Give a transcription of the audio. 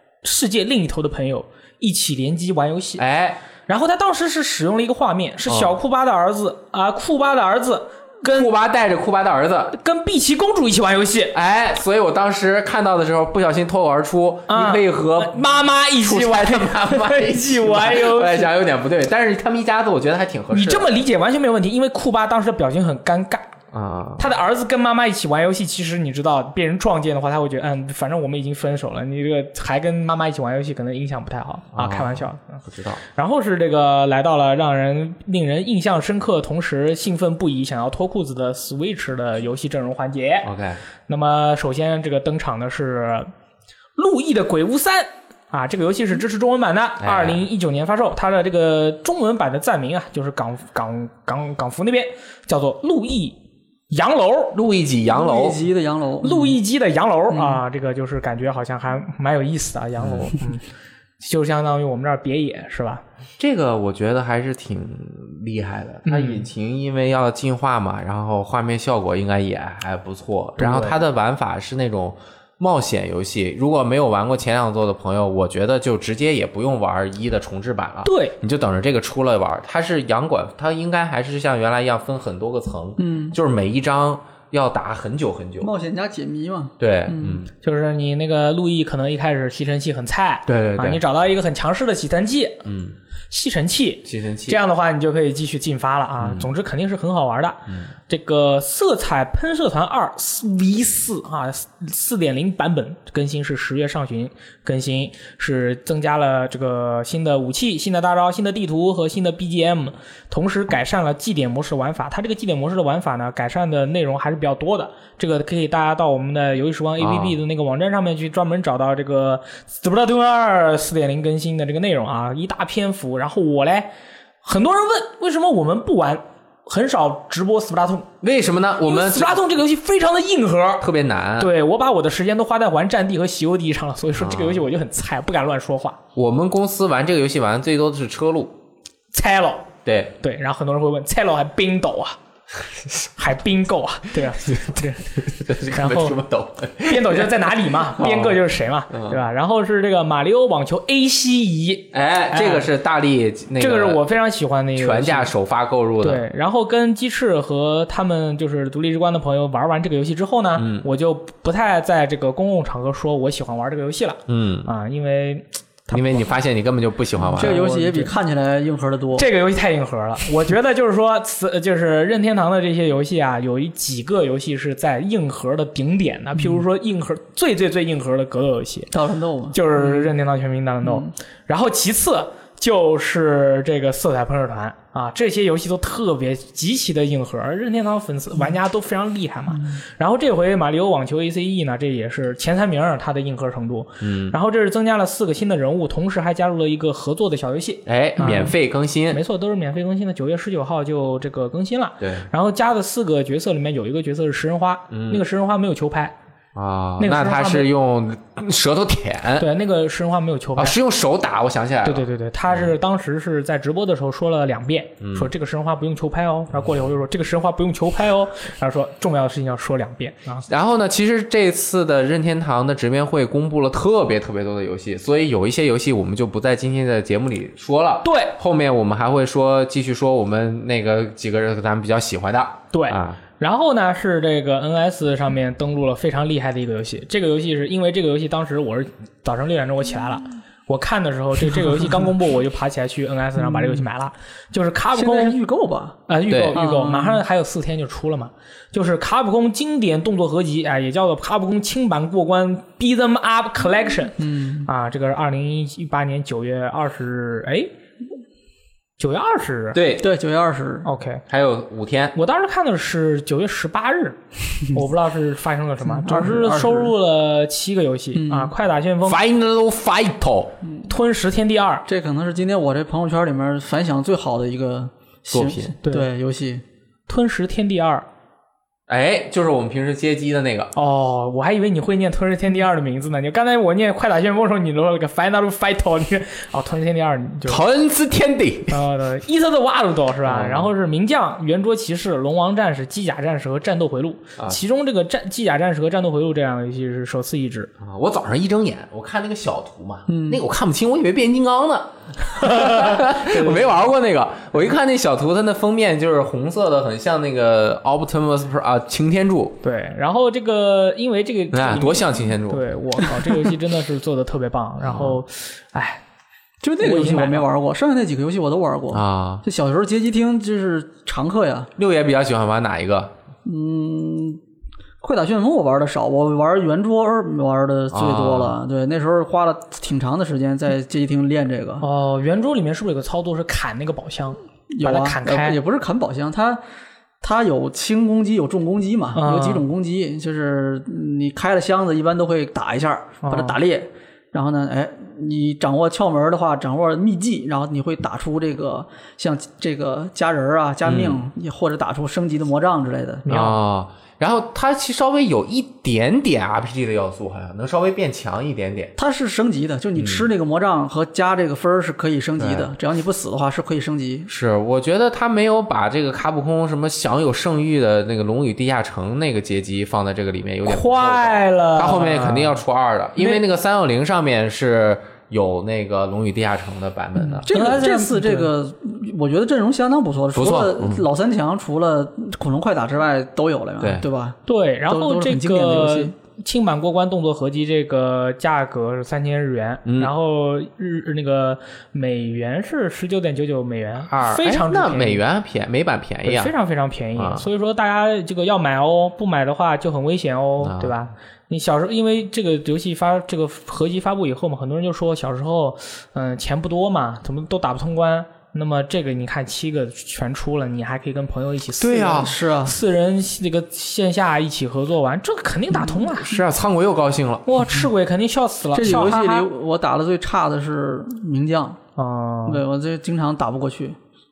世界另一头的朋友一起联机玩游戏，哎，然后他当时是使用了一个画面，是小库巴的儿子啊、库巴的儿子跟库巴带着库巴的儿子跟碧琪公主一起玩游戏，哎，所以我当时看到的时候不小心脱口而出，啊你可以和妈妈一出起玩差的妈妈一起玩游我在戏。想有点不对，但是他们一家子我觉得还挺合你适的。这么理解完全没有问题，因为库巴当时的表情很尴尬。啊，他的儿子跟妈妈一起玩游戏，其实你知道，被人撞见的话，他会觉得，嗯，反正我们已经分手了，你这个还跟妈妈一起玩游戏，可能影响不太好啊，哦开玩笑。嗯不知道然后是这个来到了让人令人印象深刻，同时兴奋不已、想要脱裤子的 Switch 的游戏阵容环节。 ，OK，那么首先这个登场的是陆毅的《鬼屋三》。啊，这个游戏是支持中文版的，二哎零一九年发售。它的这个中文版的站名啊，就是港港港港服那边叫做“陆毅洋楼路易吉洋路易楼，吉的洋楼”，，陆毅基的洋嗯楼、啊，这个就是感觉好像还蛮有意思的啊，洋楼，嗯，就相当于我们这儿别野是吧？这个我觉得还是挺厉害的。它引擎因为要进化嘛，然后画面效果应该也还不错。然后它的玩法是那种。冒险游戏，如果没有玩过前两座的朋友，我觉得就直接也不用玩一的重置版了。对，你就等着这个出来玩儿。它是洋馆，它应该还是像原来一样分很多个层，嗯，就是每一张要打很久很久。冒险家解谜嘛，对，嗯，就是你那个陆毅可能一开始吸尘器很菜，对对啊，对你找到一个很强势的吸尘器，嗯，吸尘器，吸嗯尘器这样的话，你就可以继续进发了啊！总之肯定是很好玩的。嗯这个《色彩喷射团二 V 四》啊，四点零版本更新是十月上旬更新，是增加了这个新的武器、新的大招、新的地图和新的 BGM，同时改善了祭典模式的玩法。它这个祭典模式的玩法呢，改善的内容还是比较多的。这个可以大家到我们的游戏时光 APP 的那个网站上面去专门找到这个《死不拉丢二》四点零更新的这个内容啊，一大篇幅。然后我嘞。很多人问为什么我们不玩，很少直播 Splatoon。为什么呢？我们 Splatoon 这个游戏非常的硬核，特别难。对我把我的时间都花在玩战地和 COD 上了，所以说这个游戏我就很菜，不敢乱说话，我们公司玩这个游戏玩的最多的是车路，菜了。 对，对，然后很多人会问，菜了还冰斗 啊，还冰购啊？对啊，对啊，然后什么懂？边斗就是在哪里嘛，哦边个就是谁嘛，嗯对吧？然后是这个马里奥网球 A 西怡， 哎，这个是大力那这个是我非常喜欢的一个游戏全价首发购入的，对，然后跟鸡翅和他们就是独立之关的朋友玩完这个游戏之后呢，嗯我就不太在这个公共场合说我喜欢玩这个游戏了嗯，啊，因为因为你发现你根本就不喜欢玩这个游戏也比看起来硬核的 多。这个游戏太硬核了。我觉得就是说，此就是任天堂的这些游戏啊，有一几个游戏是在硬核的顶点的，譬如说硬核最最最硬核的格斗游戏，大乱斗嘛，就是任天堂全民大乱斗，然后其次就是这个色彩喷射团啊，这些游戏都特别极其的硬核，而任天堂粉丝玩家都非常厉害嘛。然后这回马里奥网球 ACE 呢，这也是前三名儿它的硬核程度。嗯，然后这是增加了四个新的人物，同时还加入了一个合作的小游戏。哎，免费更新，嗯 没错，都是免费更新的，九月十九号就这个更新了。对，然后加的四个角色里面有一个角色是食人花，那个食人花没有球拍，啊，那个是那他他们是用舌头舔啊，对，那个食人花没有球拍，是用手打，我想起来了，对对对对，他是当时是在直播的时候说了两遍，说这个食人花不用球拍哦，然后过了一会儿又说这个食人花不用球拍哦，然后说重要的事情要说两遍啊。然后呢，其实这次的任天堂的直面会公布了特别特别多的游戏，所以有一些游戏我们就不在今天的节目里说了。对后面我们还会说，继续说我们那个几个人咱们比较喜欢的。对，啊，然后呢是这个 NS 上面登录了非常厉害的一个游戏，这个游戏是因为这个游戏当时我是早上六点钟我起来了。我看的时 候，这这个游戏刚公布，我就爬起来去 NS 上把这个游戏买了，就是卡普现在空是预购吧？啊，预对购预购，啊马上还有四天就出了嘛。就是卡普空经典动作合集，哎，也叫做卡普空轻版过关 Beat Them Up Collection。嗯，啊，这个是二零一八年九月二十，哎，九月二十日。对，对，九月二十。 OK，还有五天。我当时看的是九月十八日，我不知道是发生了什么，总之20收录了七个游戏啊，《快打旋风》《 Final Fight 吞食天地二》。这可能是今天我这朋友圈里面反响最好的一个作新品对对游戏。吞食天地二哎，就是我们平时接机的那个。哦，我还以为你会念《吞食天地二》的名字呢。你刚才我念《快打旋风》的时候，你说了个 Final Fight，你哦，《吞食天地二》你就腾之天地，呃对伊瑟的瓦鲁多是吧？嗯 然后是名将、圆桌骑士、龙王战士、机甲战士和战斗回路。其中这个战机甲战士和战斗回路这两个游戏是首次移植。啊我早上一睁眼，我看那个小图嘛，那个我看不清，我以为变形金刚 呢，我没玩过那个。我一看那小图，它那封面就是红色的，很像那个 Optimus Prime- 啊擎天柱，对，然后这个因为这个那里面多像擎天柱。对我靠，这游戏真的是做的特别棒。然嗯后，哎，就那个我游戏已经买我了没玩过，剩下那几个游戏我都玩过。啊，这小时候街机厅就是常客呀。六爷比较喜欢玩哪一个？快打旋风我玩的少，我玩圆桌玩的最多了。对，那时候花了挺长的时间在街机厅练这个，哦、圆桌里面是不是有个操作是砍那个宝箱，有把啊它砍开？呃也不是砍宝箱，它它有轻攻击，有重攻击嘛，啊有几种攻击，就是你开了箱子，一般都会打一下，把它打哦裂。然后呢，哎，你掌握窍门的话，掌握秘技，然后你会打出这个像这个加人啊、嗯加命，也或者打出升级的魔杖之类的。喵啊，然后它其实稍微有一点点 RPG 的要素，好像能稍微变强一点点。它是升级的，就嗯是你吃这个魔杖和加这个分儿是可以升级的，只要你不死的话是可以升级。是，我觉得他没有把这个卡普空什么享有盛誉的那个《龙与地下城》那个街机放在这个里面，有点不透快了，他后面肯定要出二的，因为那个三六零上面是有那个《龙与地下城》的版本的。这啊本来个是这次这个，我觉得阵容相当不错的，不除错嗯了老三强，除了恐龙快打之外都有了嘛，对对吧？对。然都后都是这很经典的游个戏轻版过关动作合集，这个价格是三千日元，嗯然后日那个美元是十九点九九美元二，非常哎之那便宜美元便美版哎便宜对啊非，常非常便宜。啊所以说大家这个要买哦，不买的话就很危险哦，啊对吧？你小时候因为这个游戏发这个合集发布以后嘛，很多人就说小时候嗯、钱不多嘛，怎么都打不通关。那么这个你看七个全出了，你还可以跟朋友一起四对人啊是啊，四人那个线下一起合作玩，这个肯定打通了。是啊，苍鬼又高兴了。哇，赤鬼肯定笑死了，嗯这笑游戏哈哈里我打的最差的是名将，哦嗯对我这经常打不过去。